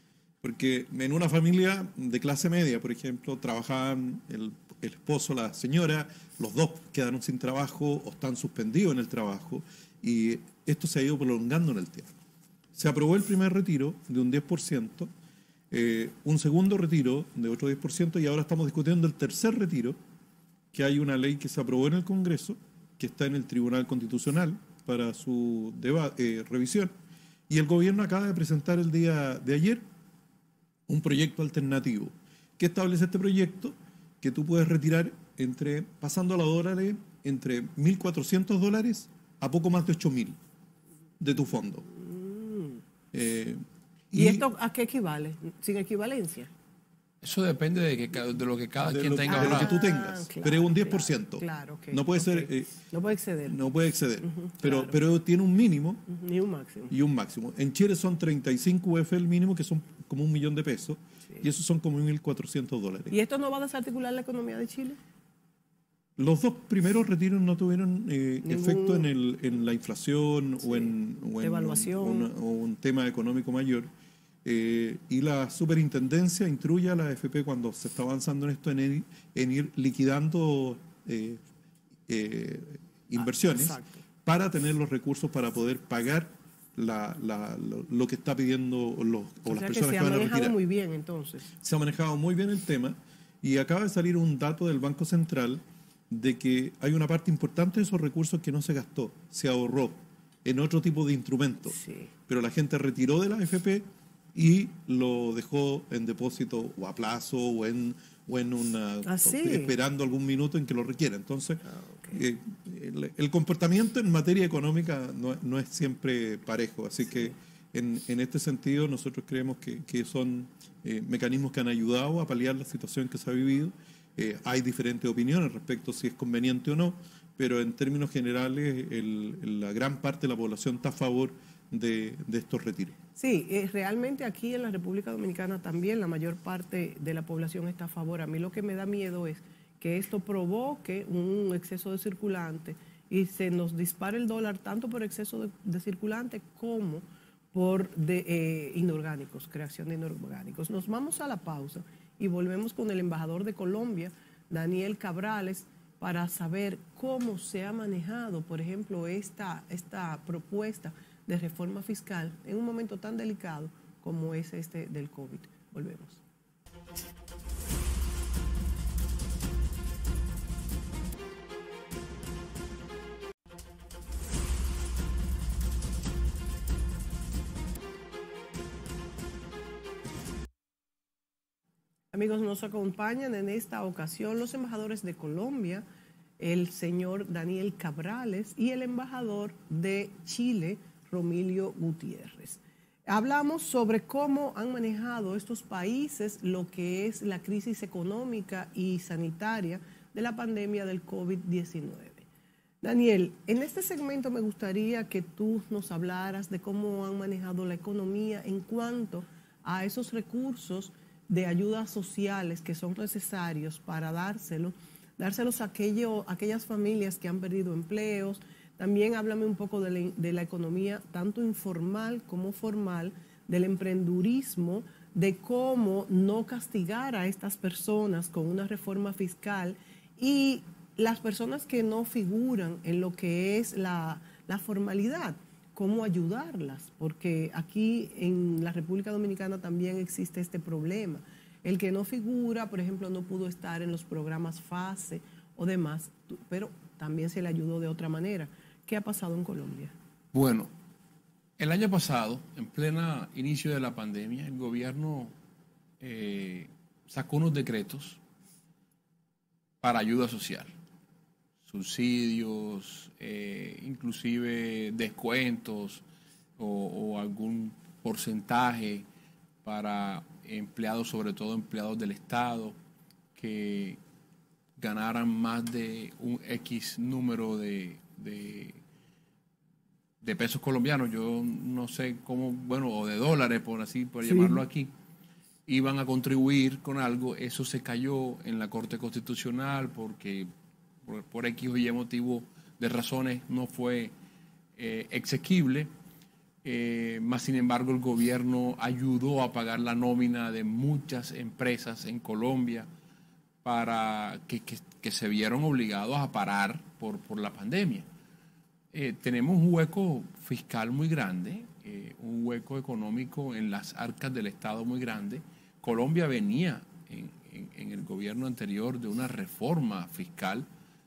Porque en una familia de clase media, por ejemplo, trabajaban el, el esposo, la señora, los dos quedaron sin trabajo o están suspendidos en el trabajo y esto se ha ido prolongando en el tiempo. Se aprobó el primer retiro de un 10%, eh, un segundo retiro de otro 10% y ahora estamos discutiendo el tercer retiro que hay una ley que se aprobó en el Congreso, que está en el Tribunal Constitucional para su eh, revisión, y el gobierno acaba de presentar el día de ayer un proyecto alternativo. ¿Qué establece este proyecto? Que tú puedes retirar entre, pasando a la dólares, entre 1.400 dólares a poco más de 8.000 de tu fondo. Mm. Eh, ¿Y, esto a qué equivale? ¿Sin equivalencia? Eso depende de, que, de lo que cada quien tenga. De lo que tú tengas. Ah, pero es un 10%. Claro, No puede ser. Eh, no puede exceder. No puede exceder. pero, pero tiene un mínimo. Y un máximo. Y un máximo. En Chile son 35 UF el mínimo, que son como un millón de pesos. Y esos son como 1.400 dólares. ¿Y esto no va a desarticular la economía de Chile? Los dos primeros retiros no tuvieron eh, efecto en, el, en la inflación o en, o Evaluación. o un tema económico mayor. Eh, y la superintendencia instruye a la AFP cuando se está avanzando en esto en ir, liquidando eh, eh, inversiones para tener los recursos para poder pagar lo, que está pidiendo los, o, las personas que, van a retirar. Se ha manejado muy bien entonces. Se ha manejado muy bien el tema y acaba de salir un dato del Banco Central de que hay una parte importante de esos recursos que no se gastó, se ahorró en otro tipo de instrumentos. Pero la gente retiró de la AFP y lo dejó en depósito o a plazo o en, o en una... Ah, esperando algún minuto en que lo requiera. Entonces, ah, eh, el, comportamiento en materia económica no, es siempre parejo. Así que en, en, este sentido nosotros creemos que, que son eh, mecanismos que han ayudado a paliar la situación que se ha vivido. Eh, hay diferentes opiniones respecto a si es conveniente o no, pero en términos generales la gran parte de la población está a favor de, de estos retiros. Sí, eh, realmente aquí en la República Dominicana también la mayor parte de la población está a favor. A mí lo que me da miedo es que esto provoque un exceso de circulante y se nos dispare el dólar tanto por exceso de, circulante como por de, eh, inorgánicos, creación de inorgánicos. Nos vamos a la pausa y volvemos con el embajador de Colombia, Daniel Cabrales, para saber cómo se ha manejado, por ejemplo, esta, esta propuesta de reforma fiscal en un momento tan delicado como es este del COVID. Volvemos. Nos acompañan en esta ocasión los embajadores de Colombia, el señor Daniel Cabrales y el embajador de Chile, Romilio Gutiérrez. Hablamos sobre cómo han manejado estos países lo que es la crisis económica y sanitaria de la pandemia del COVID-19. Daniel, en este segmento me gustaría que tú nos hablaras de cómo han manejado la economía en cuanto a esos recursos de ayudas sociales que son necesarios para dárselos, dárselos a aquellas familias que han perdido empleos, también háblame un poco de la, economía, tanto informal como formal, del emprendurismo, de cómo no castigar a estas personas con una reforma fiscal y las personas que no figuran en lo que es la, la formalidad, cómo ayudarlas, porque aquí en la República Dominicana también existe este problema. El que no figura, por ejemplo, no pudo estar en los programas FASE o demás, pero también se le ayudó de otra manera. ¿Qué ha pasado en Colombia? Bueno, el año pasado, en plena inicio de la pandemia, el gobierno eh, sacó unos decretos para ayuda social. Subsidios, eh, inclusive descuentos o, algún porcentaje para empleados, sobre todo empleados del Estado, que ganaran más de un X número de, de, pesos colombianos, yo no sé cómo, bueno, o de dólares, por así, por llamarlo aquí, iban a contribuir con algo, eso se cayó en la Corte Constitucional porque por, X o Y motivo de razones no fue eh, exequible, eh, más sin embargo el gobierno ayudó a pagar la nómina de muchas empresas en Colombia para que, se vieron obligados a parar por, por la pandemia. Eh, tenemos un hueco fiscal muy grande, un hueco económico en las arcas del Estado muy grande, Colombia venía en, el gobierno anterior de una reforma fiscal,